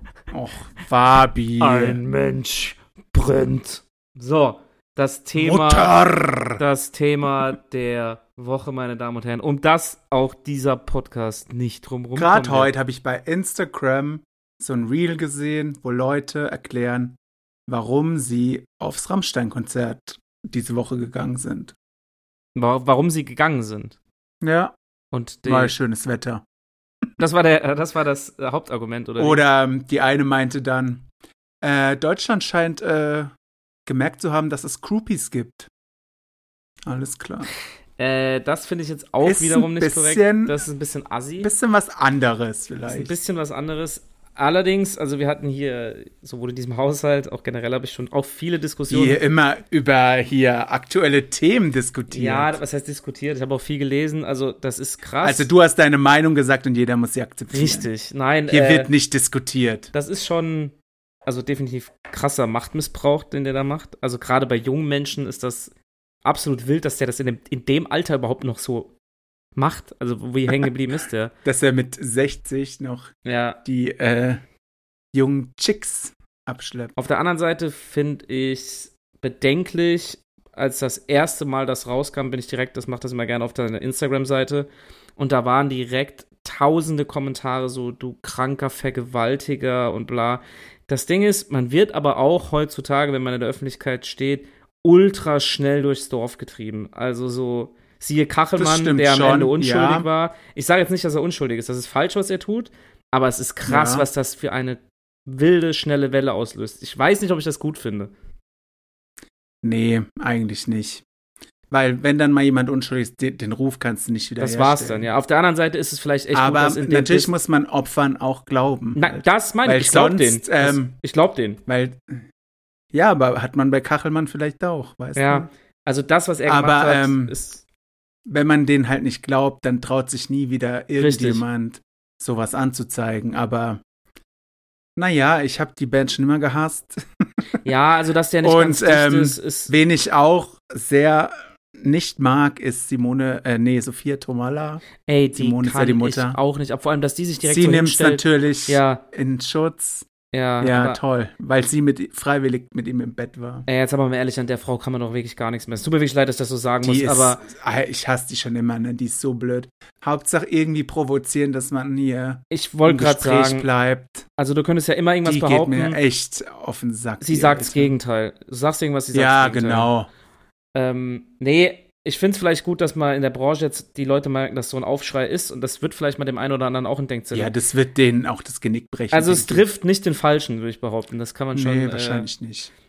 Och, Fabi. Ein Mensch brennt. So, das Thema. Mutter. das Thema der Woche, meine Damen und Herren, um das auch dieser Podcast nicht drumherum Gerade heute habe ich bei Instagram so ein Reel gesehen, wo Leute erklären, warum sie aufs Rammstein-Konzert diese Woche gegangen sind. Wa- Warum sie gegangen sind. Ja, Und die, war schönes Wetter. das war der, äh, das war das äh, Hauptargument, oder? wie? Oder ähm, die eine meinte dann, äh, Deutschland scheint äh, gemerkt zu haben, dass es Groupies gibt. Alles klar. Äh, das finde ich jetzt auch Ist ein wiederum nicht bisschen- korrekt. Das ist ein bisschen assi. Bisschen was anderes Das ist ein vielleicht. bisschen was anderes. Allerdings, also wir hatten hier sowohl in diesem Haushalt, auch generell habe ich schon auch viele Diskussionen. die immer über hier aktuelle Themen diskutieren. ja, was heißt diskutiert? Ich habe auch viel gelesen. Also das ist krass. also du hast deine Meinung gesagt und jeder muss sie akzeptieren. richtig. Nein, Hier äh, wird nicht diskutiert. das ist schon, also definitiv krasser Machtmissbrauch, den der da macht. Also gerade bei jungen Menschen ist das absolut wild, dass der das in dem, in dem Alter überhaupt noch so macht. Also wie hängen geblieben ist der? Dass er mit 60 noch Ja. die äh, jungen Chicks abschleppt. Auf der anderen Seite finde ich bedenklich, als das erste Mal das rauskam, bin ich direkt, das macht das immer gerne auf deiner Instagram-Seite, und da waren direkt tausende Kommentare so, du kranker Vergewaltiger und bla. Das Ding ist, man wird aber auch heutzutage, wenn man in der Öffentlichkeit steht, ultra schnell durchs Dorf getrieben. Also so, siehe Das Kachelmann, stimmt der am schon, Ende unschuldig ja. war. Ich sage jetzt nicht, dass er unschuldig ist, das ist falsch, was er tut, aber es ist krass, Ja. was das für eine wilde, schnelle Welle auslöst. Ich weiß nicht, ob ich das gut finde. Nee, eigentlich nicht. Weil wenn dann mal jemand unschuldig ist, den, den Ruf kannst du nicht wieder das war's dann, ja. Auf der anderen Seite ist es vielleicht echt gut, Aber dass in dem natürlich Dis- muss man Opfern auch glauben. Na, halt. das meine Weil ich. Ich glaub den. sonst, Das- ähm, ich glaub den. Weil, ja, aber hat man bei Kachelmann vielleicht auch, weißt Ja. du? Also das, was er aber, gemacht hat, ähm, ist Wenn man denen halt nicht glaubt, dann traut sich nie wieder Richtig. irgendjemand, sowas anzuzeigen. Aber, naja, ich habe die Band schon immer gehasst. ja, also dass der nicht Und, ganz dicht ähm, ist, ist Wen ich auch sehr nicht mag, ist Simone, äh, nee, Sophia Tomala. ey, die Simone ist ja kann die Mutter. ich auch nicht ab. Vor allem, dass die sich direkt Sie so nimmt es hinstellt. natürlich Ja, in Schutz. ja. ja, aber, toll. Weil sie mit, freiwillig mit ihm im Bett war. ey, jetzt aber mal ehrlich, an der Frau kann man doch wirklich gar nichts mehr. Es tut mir wirklich leid, dass ich das so sagen Die muss, ist, aber Ah, ich hasse die schon immer, ne? Die ist so blöd. Hauptsache irgendwie provozieren, dass man hier ich im wollte gerade Gespräch sagen, bleibt. also du könntest ja immer irgendwas Die geht behaupten. mir echt auf den Sack. sie die sagt das Alte. Gegenteil. Du sagst irgendwas, sie sagt Ja, das Gegenteil. genau. Ähm, nee, ich finde es vielleicht gut, dass mal in der Branche jetzt die Leute merken, dass so ein Aufschrei ist und das wird vielleicht mal dem einen oder anderen auch ein Denkzettel. Ja, das wird denen auch das Genick brechen. also es denke ich. trifft nicht den Falschen, würde ich behaupten. Das kann man schon. Nee, äh, wahrscheinlich nicht.